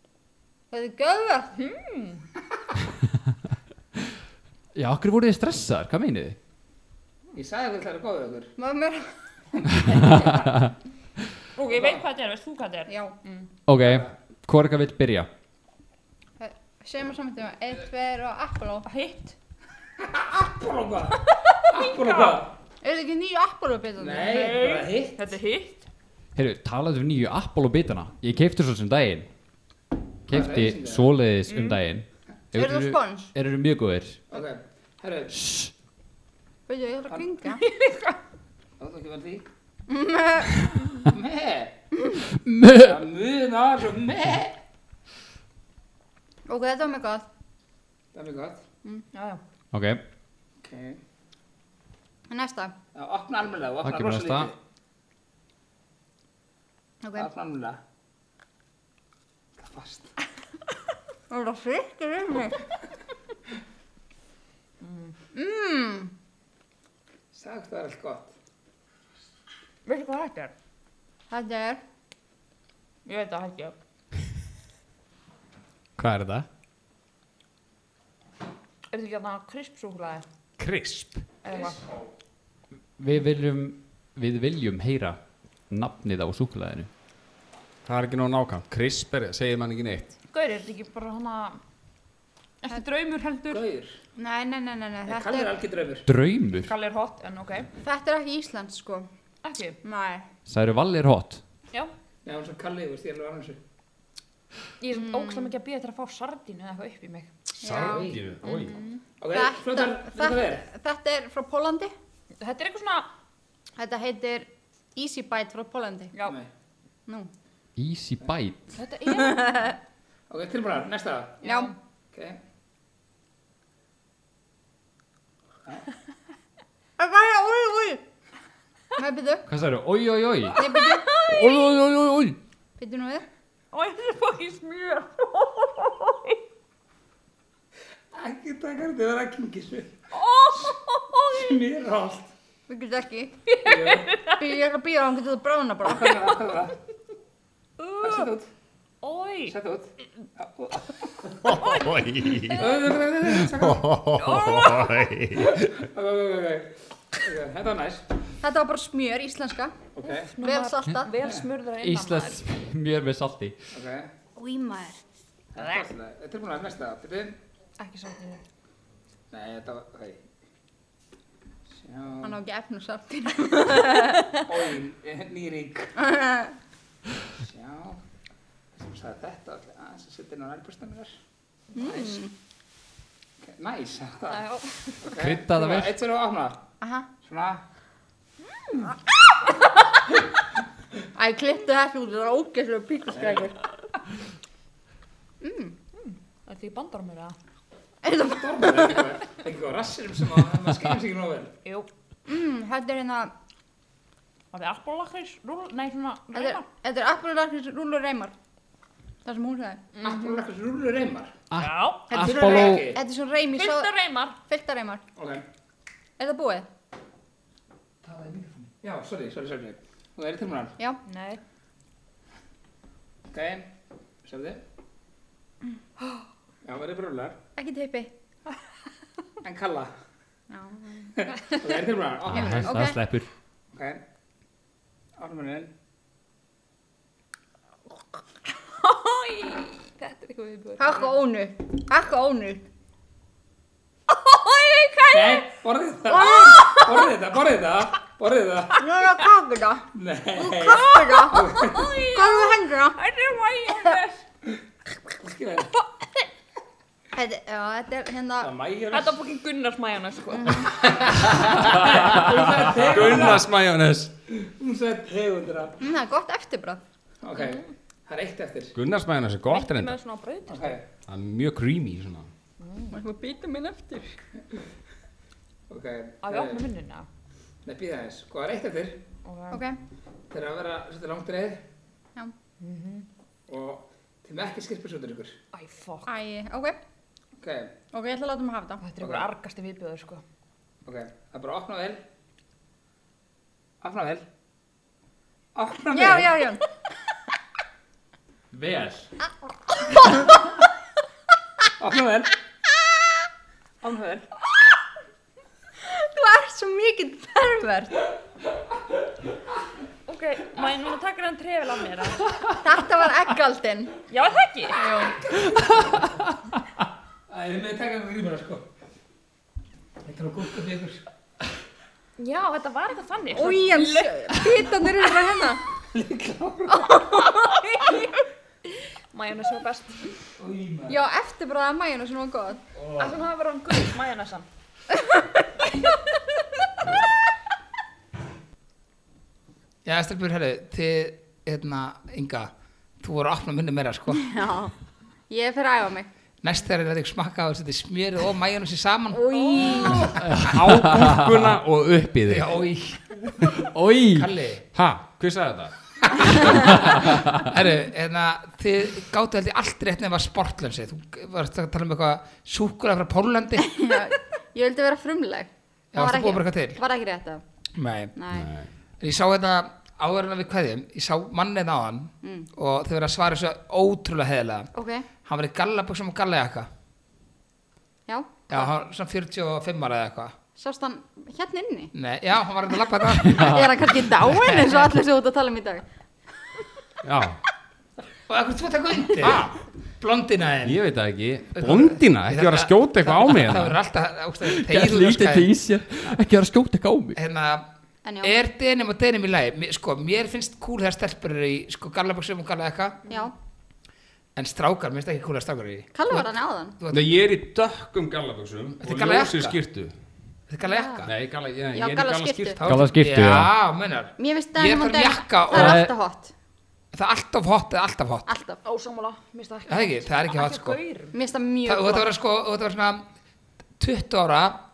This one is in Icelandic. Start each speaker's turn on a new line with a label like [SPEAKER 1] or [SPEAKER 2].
[SPEAKER 1] Það er göðvart
[SPEAKER 2] Já, okkur voruð þið stressaðar, hvað meinið þið?
[SPEAKER 3] Ég sagði að það er góðið ykkur
[SPEAKER 1] Maður mér
[SPEAKER 4] Ok, ég veit hvað þetta er, veist þú hvað þetta er?
[SPEAKER 1] Já,
[SPEAKER 2] Ok, hvor eitthvað vill byrja?
[SPEAKER 1] segjum að saman tíma Eitt, tveir og Apollo
[SPEAKER 4] Hitt?
[SPEAKER 3] Apollo hvað? Apollo hvað?
[SPEAKER 1] Er þetta ekki nýju Apollo bitandi?
[SPEAKER 3] Nei, þetta er bara hitt
[SPEAKER 4] Þetta er hitt?
[SPEAKER 2] Herru, talaðu um nýju Apollo bitana Ég keipti svo sem daginn
[SPEAKER 3] Það er Mm.
[SPEAKER 2] Keipti
[SPEAKER 3] leysingar.
[SPEAKER 2] svoleiðis um daginn Ef
[SPEAKER 1] Eru það
[SPEAKER 2] þeir
[SPEAKER 1] spons?
[SPEAKER 2] Eru þeir mjög góðir
[SPEAKER 3] Ok, herru,
[SPEAKER 1] Veitu, ég ætla að kringa.
[SPEAKER 3] áttu ekki verið því? Meh. Það munar svo meh.
[SPEAKER 1] Ok, þetta var mjög gott.
[SPEAKER 3] Það er mjög gott.
[SPEAKER 1] Mm, já, já.
[SPEAKER 2] Ok,
[SPEAKER 3] Ok.
[SPEAKER 1] Næsta.
[SPEAKER 3] Já, opna almennilega,
[SPEAKER 2] það
[SPEAKER 3] opna
[SPEAKER 2] kemur
[SPEAKER 3] rosa
[SPEAKER 2] næsta
[SPEAKER 3] lítið.
[SPEAKER 1] Ok.
[SPEAKER 3] Opna almennilega. Það er fast.
[SPEAKER 1] Það var fyrkir um mig. Mmm.
[SPEAKER 3] Sagt það er allt gott.
[SPEAKER 4] Veistu hvað þetta er?
[SPEAKER 1] Þetta er,
[SPEAKER 4] Ég veit það ekki.
[SPEAKER 2] Hvað er þetta?
[SPEAKER 4] Er þetta ekki þarna krispsúklaði?
[SPEAKER 5] Krisp
[SPEAKER 4] Eða hvað?
[SPEAKER 2] Við viljum, við viljum heyra nafnið á súkulæðinu
[SPEAKER 5] Það er ekki nóg nákvæmt Krisp er, segir mann ekki neitt
[SPEAKER 4] Gaur, er þetta ekki bara hana... Ekki draumur heldur?
[SPEAKER 3] Gauður.
[SPEAKER 1] nei, nei, nei, nei, nei. Þetta,
[SPEAKER 3] Kallir
[SPEAKER 1] er,
[SPEAKER 3] algjör draumur.
[SPEAKER 2] Draumur
[SPEAKER 4] Kalli er hot, en ok.
[SPEAKER 1] þetta er ekki Ísland, sko.
[SPEAKER 4] Ekki.
[SPEAKER 1] Nei.
[SPEAKER 2] Særu Valli er hot
[SPEAKER 4] Já.
[SPEAKER 3] Já, hún er svo Kalli, þú veist, ég er alveg annars.
[SPEAKER 4] Ég er mm. ógslag mikið að býja til að fá sardínu eða eitthvað upp í mig.
[SPEAKER 5] Sardínu, oi
[SPEAKER 3] Ok,
[SPEAKER 1] Þetta,
[SPEAKER 3] flottar, flottar
[SPEAKER 1] þetta,
[SPEAKER 3] verið.
[SPEAKER 1] þetta er frá Pólandi.
[SPEAKER 4] Þetta er eitthvað svona...
[SPEAKER 1] Þetta heitir Easy Bite frá Pólandi.
[SPEAKER 4] Já.
[SPEAKER 3] Nei.
[SPEAKER 1] Nú.
[SPEAKER 2] Easy bite
[SPEAKER 4] Þetta er...
[SPEAKER 3] Ok, tilbúinar, næsta.
[SPEAKER 1] Já.
[SPEAKER 3] Ok.
[SPEAKER 1] Það var það, úi, úi. Nei, byrju.
[SPEAKER 2] Hvað særu? Oi, oi, oi
[SPEAKER 1] Nei, byrju.
[SPEAKER 2] Oi, oi, oi, oi, oi
[SPEAKER 1] Byrju nú við.
[SPEAKER 4] Ó, þetta er fokkið smjör.
[SPEAKER 3] Ekki taka þetta, það er að kyngisur.
[SPEAKER 4] Ó,
[SPEAKER 3] Mér er allt.
[SPEAKER 1] Við getum ekki.
[SPEAKER 3] Jú.
[SPEAKER 1] Byrju, ég ætla að býra, hann getur þú brána bara.
[SPEAKER 3] Hvað er það? Sett út,
[SPEAKER 4] Ói.
[SPEAKER 3] sett út.
[SPEAKER 6] Oi.
[SPEAKER 3] Ok,
[SPEAKER 6] Oi.
[SPEAKER 3] ok, ok, ok. Þetta var næst.
[SPEAKER 1] Þetta var bara smjör, íslenska.
[SPEAKER 3] Ok,
[SPEAKER 1] Vel saltað.
[SPEAKER 4] Vel smurður að innan
[SPEAKER 2] Íslands mjög með salti
[SPEAKER 3] ok.
[SPEAKER 1] Úi, maður.
[SPEAKER 3] Þetta var svona. Þetta er búin að næsta. Byrju.
[SPEAKER 4] maður. Ekki sardínu.
[SPEAKER 3] Nei, þetta var, ok. Sjá.
[SPEAKER 1] Hann á ekki efnu saltið.
[SPEAKER 3] Ói, nýrík. eh, Sjá. Þú sagði þetta alltaf. Aðeins að setja inn á nærbúrstum mér. Næs.
[SPEAKER 1] Mm.
[SPEAKER 3] Ok, Næs, þetta.
[SPEAKER 4] Já.
[SPEAKER 3] Ok.
[SPEAKER 2] Krydda það vel.
[SPEAKER 3] Eitt sér og opna.
[SPEAKER 1] Aha.
[SPEAKER 3] Svona.
[SPEAKER 1] Æ, klipptu þetta út, það er ógeðslega píkaskrækur.
[SPEAKER 4] Þetta er í bandarmur eða?
[SPEAKER 3] Stormur er eitthvað. Eitthvað rassirum sem að maður skilur sig ekki nóg vel.
[SPEAKER 4] Jú.
[SPEAKER 1] Mm, þetta er hérna,
[SPEAKER 4] Það er appalakrís, rúl, nei svona
[SPEAKER 1] þetta er,
[SPEAKER 4] reyna.
[SPEAKER 1] þetta er Appalakrís rúlu reymar. Það sem hún sagði.
[SPEAKER 3] Appalakrís rúlu reymar.
[SPEAKER 4] Já.
[SPEAKER 1] Þetta er
[SPEAKER 2] Apollo-
[SPEAKER 1] svona- Þetta er svona reym í svo...
[SPEAKER 4] Fyrsta reymar.
[SPEAKER 1] Fylta reymar.
[SPEAKER 3] Ok.
[SPEAKER 1] Er það búið?
[SPEAKER 3] Já, sorry, sorry, sorry. Ok, er tilmúnar.
[SPEAKER 1] Já.
[SPEAKER 4] Nei.
[SPEAKER 3] Ok, sefðu þið. Já, verður brúlar.
[SPEAKER 1] Ekki tippi.
[SPEAKER 3] En kalla.
[SPEAKER 1] Já.
[SPEAKER 3] Ok, er tilmúnar.
[SPEAKER 2] Ah,
[SPEAKER 3] Ok,
[SPEAKER 2] Það
[SPEAKER 1] Ok.
[SPEAKER 2] það sleppur
[SPEAKER 3] ok. Ármunnin.
[SPEAKER 4] Ói. Þetta er eitthvað viðbjörn.
[SPEAKER 1] Hakka ónu. Hakka ónu.
[SPEAKER 4] Ói, hvað er?
[SPEAKER 3] Nei, borðið þetta. Borðið þetta, borðið þetta. Borðið þetta.
[SPEAKER 1] Nú er það kakuna.
[SPEAKER 3] Nei,
[SPEAKER 1] Kakuna.
[SPEAKER 4] Ói.
[SPEAKER 1] Kakuna hendina.
[SPEAKER 4] Þetta er mæjur.
[SPEAKER 3] skilja þetta.
[SPEAKER 1] Þetta, já, þetta er hérna...
[SPEAKER 3] Það mæjur.
[SPEAKER 4] Þetta er fokkin Gunnars mæjana sko.
[SPEAKER 5] Gunnars majónes
[SPEAKER 3] Hún sagði tegundra.
[SPEAKER 1] Mm, það er gott eftirbröð.
[SPEAKER 3] Ok, það er eitt eftir.
[SPEAKER 5] Gunnars majónes er gott reynda
[SPEAKER 4] Með svona brauð.
[SPEAKER 3] Ok,
[SPEAKER 5] Það er mjög creamy svona
[SPEAKER 4] Má býta minn eftir.
[SPEAKER 3] ok.
[SPEAKER 4] Á ég opna minnina.
[SPEAKER 3] Nei, býða þess. Hvað er eitt eftir?
[SPEAKER 1] Ok.
[SPEAKER 3] Þeir eru að vera svolítið langt reið.
[SPEAKER 1] Já.
[SPEAKER 3] Og þeim ekki skilpur svolítið ykkur.
[SPEAKER 4] Æ, fokk.
[SPEAKER 1] Æ, ok.
[SPEAKER 3] Ok,
[SPEAKER 1] Ok, ég ætla að láta mig hafa þetta.
[SPEAKER 4] Þetta er eitthvað argasti viðbjörður sko.
[SPEAKER 3] ok. Það er bara að opna vel. Opna vel. Opna vel.
[SPEAKER 1] Já, já, já.
[SPEAKER 2] Vel
[SPEAKER 3] Opna vel. Opna vel.
[SPEAKER 1] Þú ert svo mikið pervert.
[SPEAKER 4] Ok, má ég núna taka hann trefil af mér? eða?
[SPEAKER 1] Þetta var eggaldin.
[SPEAKER 4] Já, er það ekki?
[SPEAKER 1] Jú.
[SPEAKER 3] Það er með að taka ykkur grímur, sko. Þetta er að gústa fyrir ykkur.
[SPEAKER 4] Já, þetta var eitthvað þannig. sko.
[SPEAKER 1] Új, hann s- bitarnir eru bara hérna.
[SPEAKER 4] Má Majónes var best.
[SPEAKER 1] Já, eftirbræða mæjuna sem var gott.
[SPEAKER 4] Alltaf hann hafa verið hann gull, majónesan.
[SPEAKER 3] Já, stelpur, herri, þið, hérna, Inga, þú voru að opna minni meira, sko.
[SPEAKER 1] Já. Ég fer að æfa mig.
[SPEAKER 3] Næst þegar þið ekki smakka á þess að þið smjöru og mæjónu sér saman.
[SPEAKER 1] Új.
[SPEAKER 5] Á gúrkuna og upp í
[SPEAKER 3] Já,
[SPEAKER 5] þig
[SPEAKER 3] í,
[SPEAKER 2] Ói,
[SPEAKER 3] Kalli.
[SPEAKER 5] Ha, hvað sagði þetta?
[SPEAKER 3] Herri, hérna, þið gáttu held ég allt rétt nema sportlönsi. Þú varst að tala um eitthvað súkulega frá Pólandi.
[SPEAKER 1] Já, ég vildi vera frumleg.
[SPEAKER 3] Já, varstu búin að breyka til?
[SPEAKER 1] Var ekki rétt að.
[SPEAKER 3] Nei.
[SPEAKER 1] Nei.
[SPEAKER 3] En ég sá þetta áður en að við kveðjum, ég sá mannið á hann og þau verið að svara þessu ótrúlega heðilega.
[SPEAKER 1] Mm. Ok,
[SPEAKER 3] Hann var í gallabuxum og gallajakka.
[SPEAKER 1] já.
[SPEAKER 3] Já, hann var svona 45 ára eða eitthvað.
[SPEAKER 1] Sást hann hérna inni?
[SPEAKER 3] Nei, já, hann var hérna eitthvað að lappa þetta.
[SPEAKER 1] Er hann kannski dáin eins og allir sem út að tala um í dag?
[SPEAKER 5] Já,
[SPEAKER 3] Og eitthvað þú tekur undir. Ha? Blondina þinn.
[SPEAKER 5] ég veit það ekki Bondina, ekki vera að skjóta eitthvað á mig
[SPEAKER 3] Það
[SPEAKER 5] hérna.
[SPEAKER 3] verður alltaf, ástæður,
[SPEAKER 2] ég
[SPEAKER 3] tegir
[SPEAKER 2] lítið til í sér Ekki vera að skjóta ekki á mig
[SPEAKER 3] Hérna,
[SPEAKER 1] En já,
[SPEAKER 3] er denim og denim í lagi? Mér, sko, mér finnst kúl þegar stelpur eru í sko, gallabuxum og gallajakka,
[SPEAKER 1] já.
[SPEAKER 3] en strákar, mér finnst ekki kúl þegar strákar eru í.
[SPEAKER 1] Kalli var hann áðan.
[SPEAKER 5] Nei, ég er í dökkum gallabuxum
[SPEAKER 3] Þetta er
[SPEAKER 5] og
[SPEAKER 3] gallajakka.
[SPEAKER 5] ljósir skirtu
[SPEAKER 3] Þetta er gallajakka.
[SPEAKER 5] Nei, galla, ég,
[SPEAKER 1] Já,
[SPEAKER 5] ég er í
[SPEAKER 1] gallaskyrtu.
[SPEAKER 5] gallaskirtu
[SPEAKER 2] Gallaskyrtu,
[SPEAKER 3] já.
[SPEAKER 2] já.
[SPEAKER 3] Já, meinar.
[SPEAKER 1] Mér finnst
[SPEAKER 3] Ég
[SPEAKER 1] Diamond
[SPEAKER 3] þarf jakka
[SPEAKER 1] það er
[SPEAKER 2] og-
[SPEAKER 1] alltaf hot.
[SPEAKER 3] Það er alltaf hot eða alltaf hot.
[SPEAKER 1] Alltaf.
[SPEAKER 4] Ósámála, mér finnst það ekki.
[SPEAKER 3] Það er ekki, það er ekki hot,
[SPEAKER 4] að
[SPEAKER 3] sko.
[SPEAKER 4] gaurum.
[SPEAKER 1] Mér finnst það
[SPEAKER 3] Það-
[SPEAKER 1] mjög
[SPEAKER 3] Þú þetta verður sko, þú þetta verður svona 20 ára,